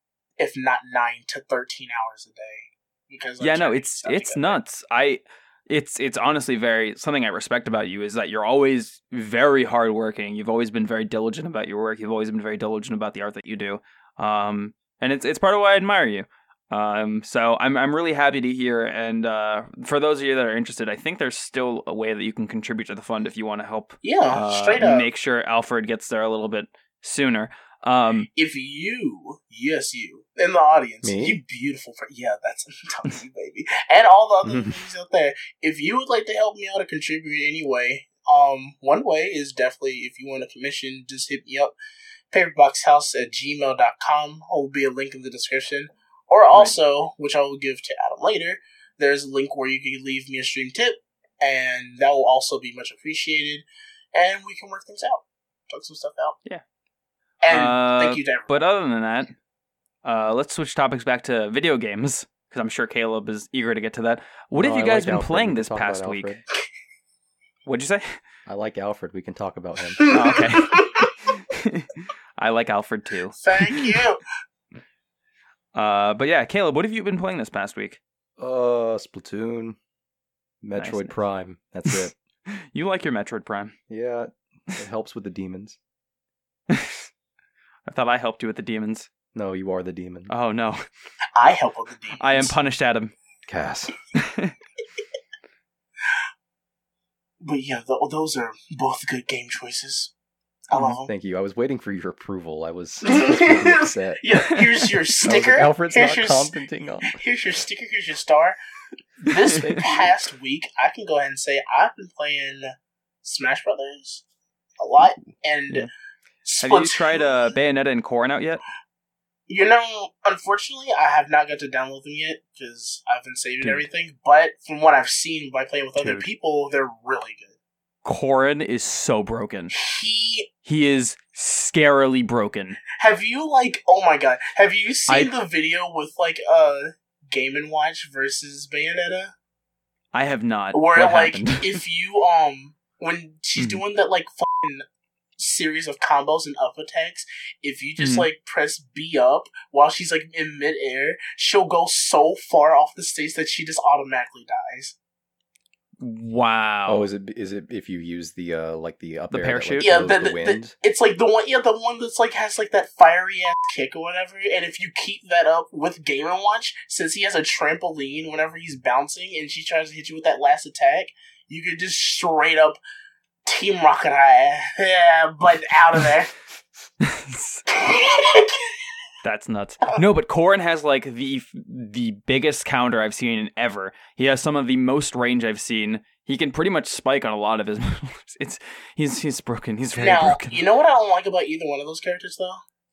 if not 9 to 13 hours a day because I'm yeah no trying to it's get stuff it's together. nuts i it's it's honestly very something i respect about you is that you're always very hardworking you've always been very diligent about your work you've always been very diligent about the art that you do um and it's it's part of why i admire you um so i'm i'm really happy to hear and uh for those of you that are interested i think there's still a way that you can contribute to the fund if you want to help Yeah, uh, straight up. make sure alfred gets there a little bit sooner um if you, yes, you, in the audience, Me? you beautiful, per- yeah, that's I'm telling you, baby, and all the other Mhm. things out there. If you would like to help me out or contribute anyway, um, one way is definitely if you want a commission, just hit me up, paperboxhouse at gmail.com. will be a link in the description, or also, which I will give to Adam later. There's a link where you can leave me a stream tip, and that will also be much appreciated, and we can work things out, talk some stuff out. Yeah. And Uh, thank you to everyone. But other than that, uh, let's switch topics back to video games because I'm sure Caleb is eager to get to that. What No, have you Oh, I guys like been Alfred. We playing can this talk about past week? Alfred. What'd you say? I like Alfred. We can talk about him. Oh, okay. I like Alfred too. Thank you. Uh, but yeah, Caleb, what have you been playing this past week? Uh, Splatoon, Metroid nice. Prime. That's it. You like your Metroid Prime. yeah, it helps with the demons. I thought I helped you with the demons. No, you are the demon. Oh no, I help with the demons. I am punished, Adam. Cass. but yeah, th- those are both good game choices. I uh-huh. love Mm, them. Thank you. I was waiting for your approval. I was really upset. Yeah, here's your I was like, sticker. Alfred's here's, not your, s- commenting on. here's your sticker. Here's your star. This Thank you. past week, I can go ahead and say I've been playing Smash Brothers a lot, and Yeah. Have you Splatoon- tried uh, Bayonetta and Corrin out yet? You know, unfortunately, I have not got to download them yet because I've been saving Dude. everything. But from what I've seen by playing with other Dude. people, they're really good. Corin is so broken. He He is scarily broken. have you like oh my god have you seen the video with like uh Game and Watch versus Bayonetta I have not. where What like happened? if you um when she's Mhm. doing that like fucking series of combos and up attacks if you just Mhm. like press B up while she's like in midair she'll go so far off the stage that she just automatically dies wow. Oh, is it is it if you use the uh like the up The air that, like, parachute? yeah, blows the, the the- the- wind? it's like the one, yeah, the one that's like has like that fiery ass kick or whatever. And if you keep that up with Game and Watch, since he has a trampoline whenever he's bouncing, and she tries to hit you with that last attack, you could just straight up Team Rocket Eye, yeah, but out of there. That's nuts. No, but Corin has like the the biggest counter I've seen ever. He has some of the most range I've seen. He can pretty much spike on a lot of his moves. It's he's he's broken. He's very now, broken. you know what I don't like about either one of those characters though.